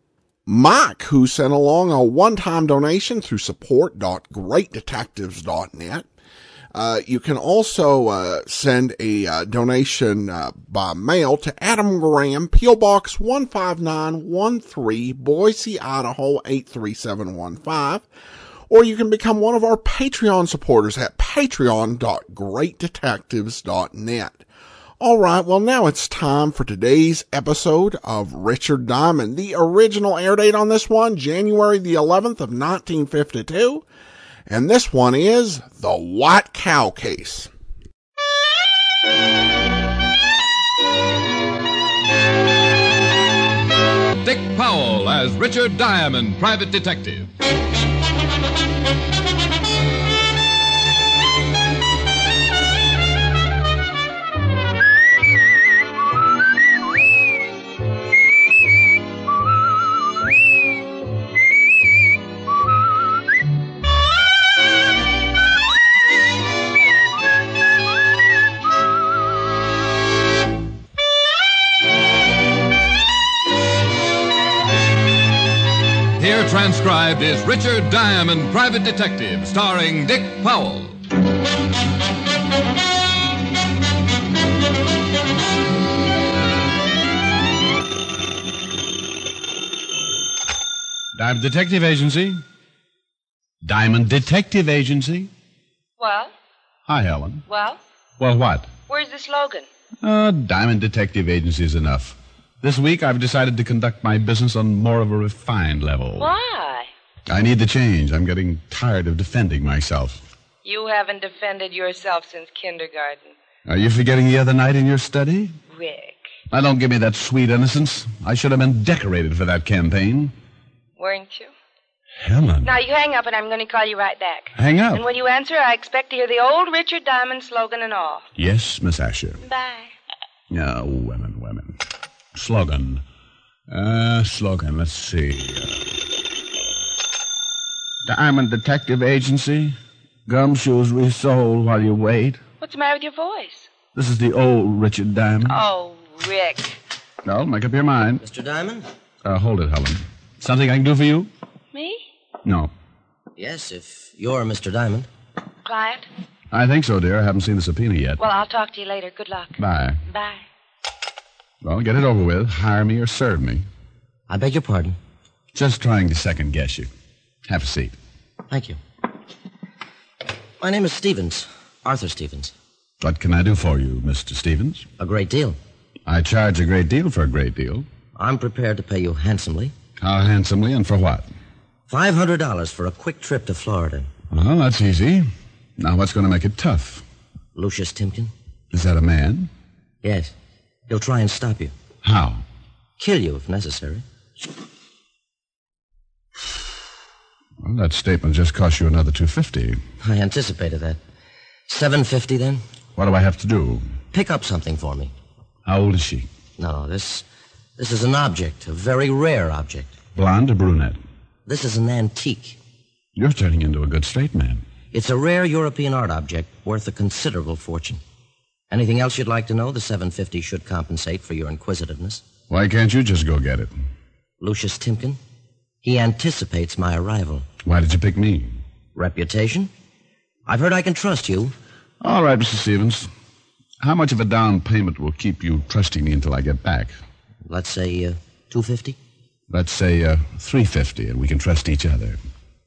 Mike, who sent along a one-time donation through support.greatdetectives.net. Uh, you can also uh, send a uh, donation uh, by mail to Adam Graham, P.O. Box 15913, Boise, Idaho 83715 or you can become one of our Patreon supporters at patreon.greatdetectives.net. All right, well, now it's time for today's episode of Richard Diamond. The original air date on this one, January the 11th of 1952, and this one is The White Cow Case. Dick Powell as Richard Diamond, private detective. Here transcribed is Richard Diamond, Private Detective, starring Dick Powell. Diamond Detective Agency. Diamond Detective Agency. Well, Hi, Helen. well, Well, what? where's the slogan? Uh, Diamond Detective Agency is enough. This week, I've decided to conduct my business on more of a refined level. Why? I need the change. I'm getting tired of defending myself. You haven't defended yourself since kindergarten, Are you forgetting the other night in your study? Rick. Now, don't give me that sweet innocence. I should have been decorated for that campaign. Weren't you? Helen. Now you hang up, and I'm going to call you right back. Hang up. And when you answer, I expect to hear the old Richard Diamond slogan and all. Yes, Miss Asher. Bye. Yeah, women, women. Slogan. Uh, slogan, let's see. Diamond Detective Agency. Gumshoes resold while you wait. What's the matter with your voice? This is the old Richard Diamond. Oh, Rick. Well, make up your mind. Mr. Diamond? Uh, hold it, Helen. Something I can do for you? Me? No. Yes, if you're Mr. Diamond. Client? I think so, dear. I haven't seen the subpoena yet. Well, I'll talk to you later. Good luck. Bye. Bye. Well, get it over with. Hire me or serve me. I beg your pardon. Just trying to second guess you. Have a seat. Thank you. My name is Stevens, Arthur Stevens. What can I do for you, Mr. Stevens? A great deal. I charge a great deal for a great deal. I'm prepared to pay you handsomely. How handsomely and for what? $500 for a quick trip to Florida. Well, that's easy. Now, what's going to make it tough? Lucius Timken? Is that a man? Yes. He'll try and stop you. How? Kill you if necessary. Well, that statement just cost you another 250. I anticipated that. 750 then? What do I have to do? Pick up something for me. How old is she? No, this this is an object, a very rare object. Blonde or brunette? This is an antique. You're turning into a good straight man. It's a rare European art object worth a considerable fortune. Anything else you'd like to know? The 750 should compensate for your inquisitiveness. Why can't you just go get it? Lucius Timken, he anticipates my arrival. Why did you pick me? Reputation? I've heard I can trust you. All right, Mr. Stevens. How much of a down payment will keep you trusting me until I get back? Let's say uh, 250. Let's say uh, 350 and we can trust each other.